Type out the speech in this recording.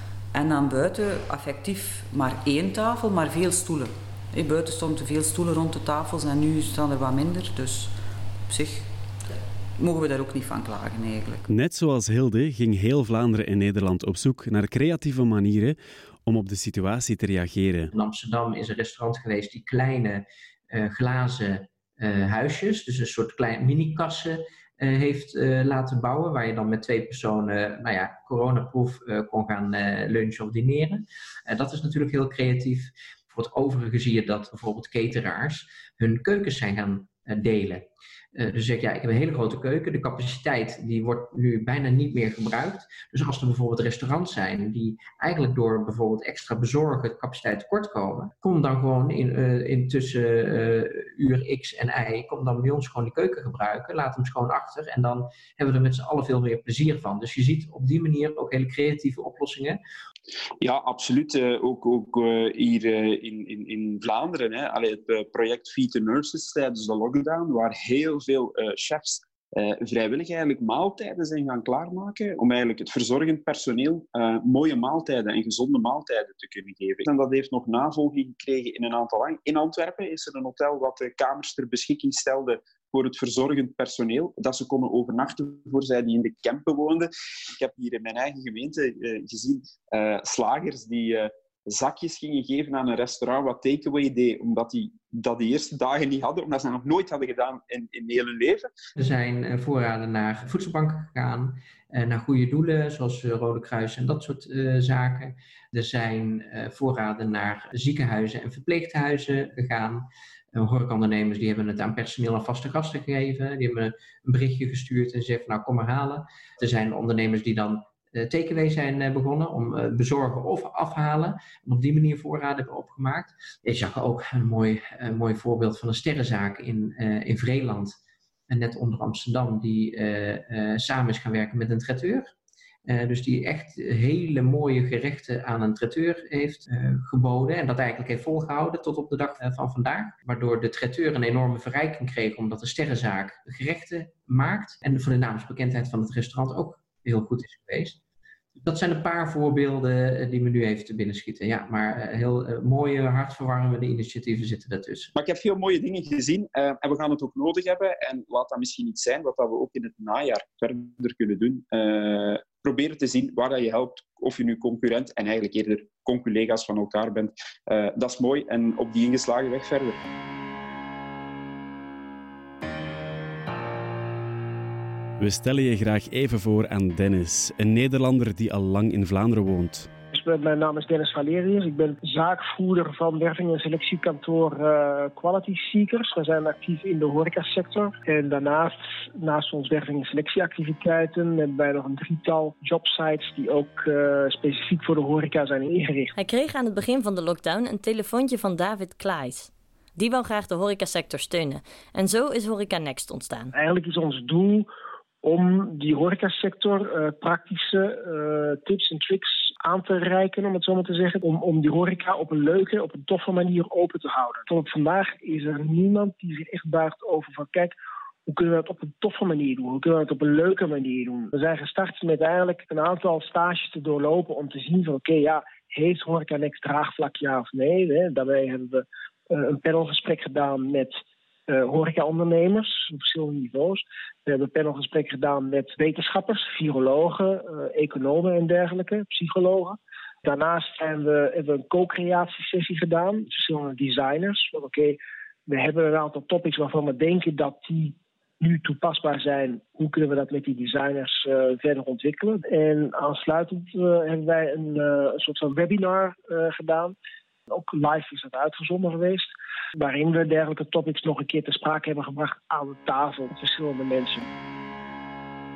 En dan buiten effectief maar één tafel, maar veel stoelen. Buiten stonden veel stoelen rond de tafels en nu staan er wat minder. Dus op zich mogen we daar ook niet van klagen eigenlijk. Net zoals Hilde ging heel Vlaanderen en Nederland op zoek naar creatieve manieren om op de situatie te reageren. In Amsterdam is een restaurant geweest die kleine uh, glazen uh, huisjes, dus een soort klein mini-kassen, uh, heeft laten bouwen. Waar je dan met twee personen, nou ja, coronaproof kon gaan lunchen of dineren. dat is natuurlijk heel creatief. Voor het overige zie je dat bijvoorbeeld cateraars hun keukens zijn gaan delen. Uh, dus zeg ja, ik heb een hele grote keuken. De capaciteit die wordt nu bijna niet meer gebruikt. Dus als er bijvoorbeeld restaurants zijn die eigenlijk door bijvoorbeeld extra bezorgen capaciteit tekort komen, kom dan gewoon in, uh, tussen uh, uur X en Y, kom dan bij ons gewoon die keuken gebruiken. Laat hem schoon achter en dan hebben we er met z'n allen veel meer plezier van. Dus je ziet op die manier ook hele creatieve oplossingen. Ja, absoluut. ook ook hier in, in, in Vlaanderen. Hè. Allee, het project Feed the Nurses tijdens de lockdown, waar heel veel chefs vrijwillig eigenlijk maaltijden zijn gaan klaarmaken om eigenlijk het verzorgend personeel mooie maaltijden en gezonde maaltijden te kunnen geven. En dat heeft nog navolging gekregen in een aantal lang. In Antwerpen is er een hotel wat de kamers ter beschikking stelde voor het verzorgend personeel, dat ze konden overnachten voor zij die in de campen woonden. Ik heb hier in mijn eigen gemeente gezien slagers die zakjes gingen geven aan een restaurant wat takeaway deed, omdat die dat de eerste dagen niet hadden, omdat ze dat nog nooit hadden gedaan in, in heel hun leven. Er zijn eh, voorraden naar voedselbanken gegaan, naar goede doelen, zoals Rode Kruis en dat soort zaken. Er zijn voorraden naar ziekenhuizen en verpleeghuizen gegaan. Horecaondernemers die hebben het aan personeel en vaste gasten gegeven. Die hebben een berichtje gestuurd en zeggen, nou kom maar halen. Er zijn ondernemers die dan uh, zijn uh, begonnen, om uh, bezorgen of afhalen. En op die manier voorraden hebben opgemaakt. Ik zag ook een mooi, mooi voorbeeld van een sterrenzaak in, in Vreeland. En net onder Amsterdam, die samen is gaan werken met een traiteur. Dus die echt hele mooie gerechten aan een traiteur heeft geboden. En dat eigenlijk heeft volgehouden tot op de dag van vandaag. Waardoor de traiteur een enorme verrijking kreeg, omdat de sterrenzaak gerechten maakt. En voor de naamsbekendheid van het restaurant ook heel goed is geweest. Dat zijn een paar voorbeelden eh, die me nu even te binnen schieten. Ja, maar eh, heel mooie, hartverwarmende initiatieven zitten daartussen. Maar ik heb veel mooie dingen gezien en we gaan het ook nodig hebben. En laat dat misschien iets zijn wat we ook in het najaar verder kunnen doen. Proberen te zien waar dat je helpt, of je nu concurrent en eigenlijk eerder conculega's van elkaar bent. dat is mooi en op die ingeslagen weg verder. We stellen je graag even voor aan Dennis, een Nederlander die al lang in Vlaanderen woont. Mijn naam is Dennis Valerius. Ik ben zaakvoerder van werving- en selectiekantoor uh, Quality Seekers. We zijn actief in de horecasector. En daarnaast, naast ons werving- en selectieactiviteiten, hebben wij nog een drietal jobsites die ook uh, specifiek voor de horeca zijn ingericht. Hij kreeg aan het begin van de lockdown een telefoontje van David Klaes. Die wil graag de horecasector steunen. En zo is Horeca Next ontstaan. Eigenlijk is ons doel om die horecasector uh, praktische uh, tips en tricks aan te reiken, om het zo maar te zeggen. Om, om die horeca op een leuke, op een toffe manier open te houden. Tot vandaag is er niemand die zich echt buigt over van kijk, hoe kunnen we dat op een toffe manier doen? Hoe kunnen we dat op een leuke manier doen? We zijn gestart met eigenlijk een aantal stages te doorlopen om te zien van oké, ja, heeft Horeca Next draagvlak ja of nee? Hè? Daarbij hebben we uh, een panelgesprek gedaan met uh, horecaondernemers op verschillende niveaus. We hebben een panelgesprek gedaan met wetenschappers, virologen, uh, economen en dergelijke, psychologen. Daarnaast zijn we, hebben we een co-creatiesessie gedaan met verschillende designers. Oké, we hebben een aantal topics waarvan we denken dat die nu toepasbaar zijn. Hoe kunnen we dat met die designers uh, verder ontwikkelen? En aansluitend hebben wij een soort van webinar gedaan. Ook live is dat uitgezonden geweest waarin we dergelijke topics nog een keer te sprake hebben gebracht aan de tafel verschillende mensen.